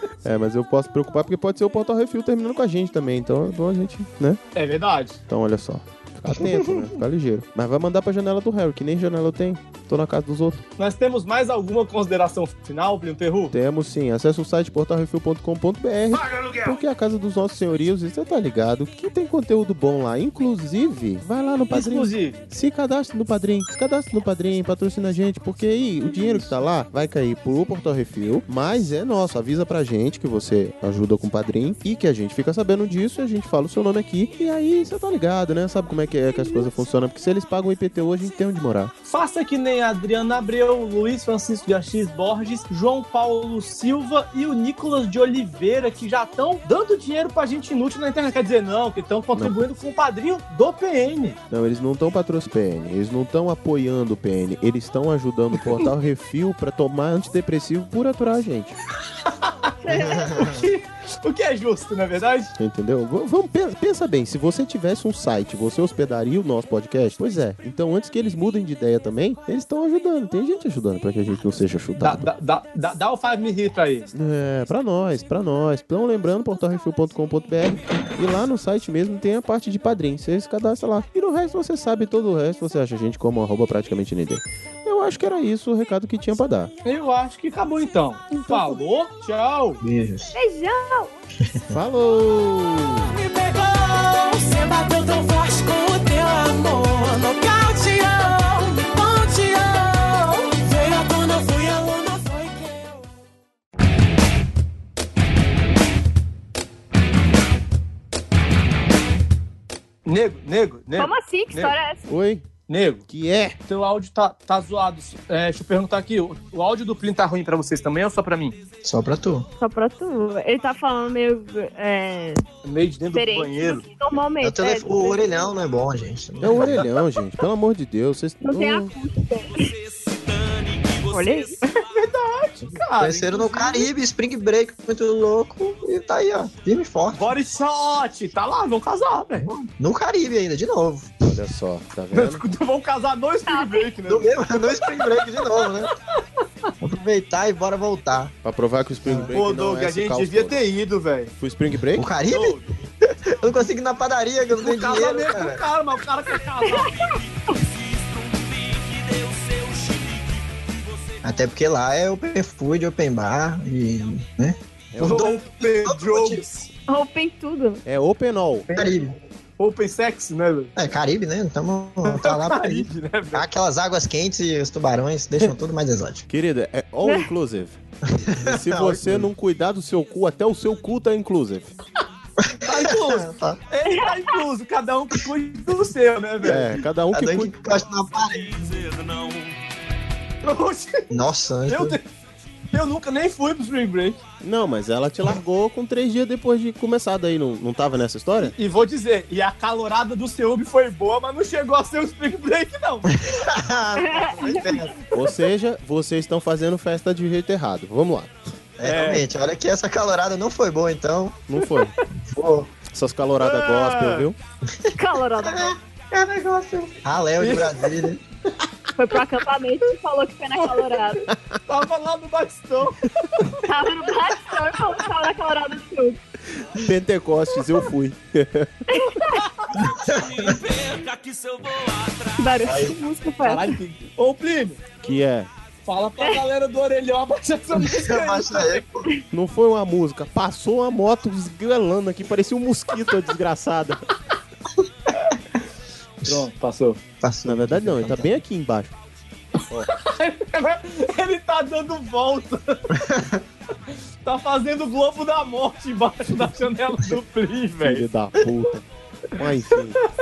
É, mas eu posso preocupar porque pode ser o Portal Refil terminando com a gente também. Então é bom a gente, né? É verdade. Então olha só. Fica atento, né? Fica ligeiro. Mas vai mandar pra janela do Harry, que nem janela eu tenho. Tô na casa dos outros. Nós temos mais alguma consideração final, Plínio Perru? Temos sim. Acesse o site portalrefil.com.br. Porque é a casa dos nossos senhorios, e você tá ligado que tem conteúdo bom lá. Inclusive, vai lá no Padrim. Inclusive. Se cadastra no Padrim. Se cadastra no Padrim, patrocina a gente. Porque aí o dinheiro que tá lá vai cair pro Portal Refil. Mas é nosso. Avisa pra gente que você ajuda com o Padrim. E que a gente fica sabendo disso. E a gente fala o seu nome aqui. E aí você tá ligado, né? Sabe como é que, é que as coisas funcionam. Porque se eles pagam o IPTU, a gente tem onde morar. Faça que nem Adriana Abreu, Luiz Francisco de Assis Borges, João Paulo Silva e o Nicolas de Oliveira, que já estão dando dinheiro pra gente inútil na internet. Quer dizer, não, que estão contribuindo com o padrinho do PN. Não, eles não estão patrocinando o PN, eles não estão apoiando o PN, eles estão ajudando o Portal Refil pra tomar antidepressivo por aturar a gente. o, que, o que é justo, não é verdade? Entendeu? V- Vamos, pe- pensa bem, se você tivesse um site, você hospedaria o nosso podcast? Pois é. Então, antes que eles mudem de ideia também, eles estão ajudando. Tem gente ajudando pra que a gente não seja Dá, chutado. dá, dá, dá, dá o Five Me Hit pra eles. É, pra nós, pra nós. Então, lembrando, portalrefil.com.br e lá no site mesmo tem a parte de padrinho. Você se cadastra lá. E no resto você sabe todo o resto. Você acha a gente como arroba praticamente ninguém. Eu eu acho que era isso o recado que tinha pra dar. Eu acho que acabou então. Falou, tchau. Beijos. Beijão! Falou! Me pegou, você bateu tão forte com o teu amor. Nocauteou, me ponteou. Veio a dona, fui a lona, foi quem. Nego, nego, nego. Como assim? Que nego. história é essa? Oi? Nego. Que é? Teu áudio tá, tá zoado. É, deixa eu perguntar aqui. O, o áudio do Plin tá ruim pra vocês também ou só pra mim? Só pra tu. Só pra tu. Ele tá falando meio. É, Meio de dentro diferente do banheiro. do que normalmente. É o, telefone- é, o orelhão não é bom, gente. É o orelhão, gente. Pelo amor de Deus. Vocês Não tem Hum. acústica. Olha aí. Verdade, cara. Conheceram no Caribe, Spring Break, muito louco. E tá aí, ó. Firme e forte. Boris Shot, tá lá, vão casar, velho. No Caribe ainda, de novo. Olha só, tá vendo? Vão casar no Tá Spring Break, né? No mesmo, no Spring Break de novo, né? Aproveitar e bora voltar. Pra provar que o Spring Break Pô, não Doug, é a esse gente caos devia todo. ter ido, velho. Pro Spring Break? O Caribe? Eu não consigo ir na padaria, que eu não O tenho dinheiro, casamento com o cara. cara, mas o cara quer casar. Até porque lá é open food, open bar e, né? É Por o- todo- Open todo um drugs, Roupem tudo. É open all. motivo, Caribe. open sex, né, velho? É, Caribe, né? Então vamos falar Tá pra aí. Caribe, né, velho? Aquelas águas quentes e os tubarões deixam tudo mais exótico. Querida, é Né? all inclusive. E se você não cuidar do seu cu, até o seu cu tá inclusive. Tá incluso. Tá. Ele tá incluso, cada um que cuide do seu, né, velho? É, cada um que Cada um cuida. que encosta na parede. Oxe, Nossa, antes- Eu, te- eu nunca nem fui pro Spring Break. Não, mas ela te largou com três dias depois de começar daí, não, não tava nessa história? E vou dizer, e a calorada do Seub foi boa, mas não chegou a ser o Spring Break, não. Foi perto. Ou seja, vocês estão fazendo festa de jeito errado. Vamos lá. É, realmente, olha que essa calorada não foi boa, então. Não foi. Pô, Essas caloradas gospel, viu? Calorada. a Ah, Léo de Brasília. Foi pro acampamento e falou que foi na calorada. Tava lá no bastão. Tava no bastão e falou que tava na calorada do sul. Pentecostes, eu fui. Que barulho de música foi essa? Caralho, que- Ô, Plínio, que é. fala pra galera do Orelhão abaixar essa música aí. Abaixa aí, pô. Não foi uma música. Passou uma moto desgrelando aqui, parecia um mosquito, a desgraçada. Pronto, passou. Passou. Na verdade, não, ele tá bem aqui embaixo. Ele tá dando volta. tá fazendo o Globo da Morte embaixo da janela do Plínio, velho. Filho da puta. Mas enfim.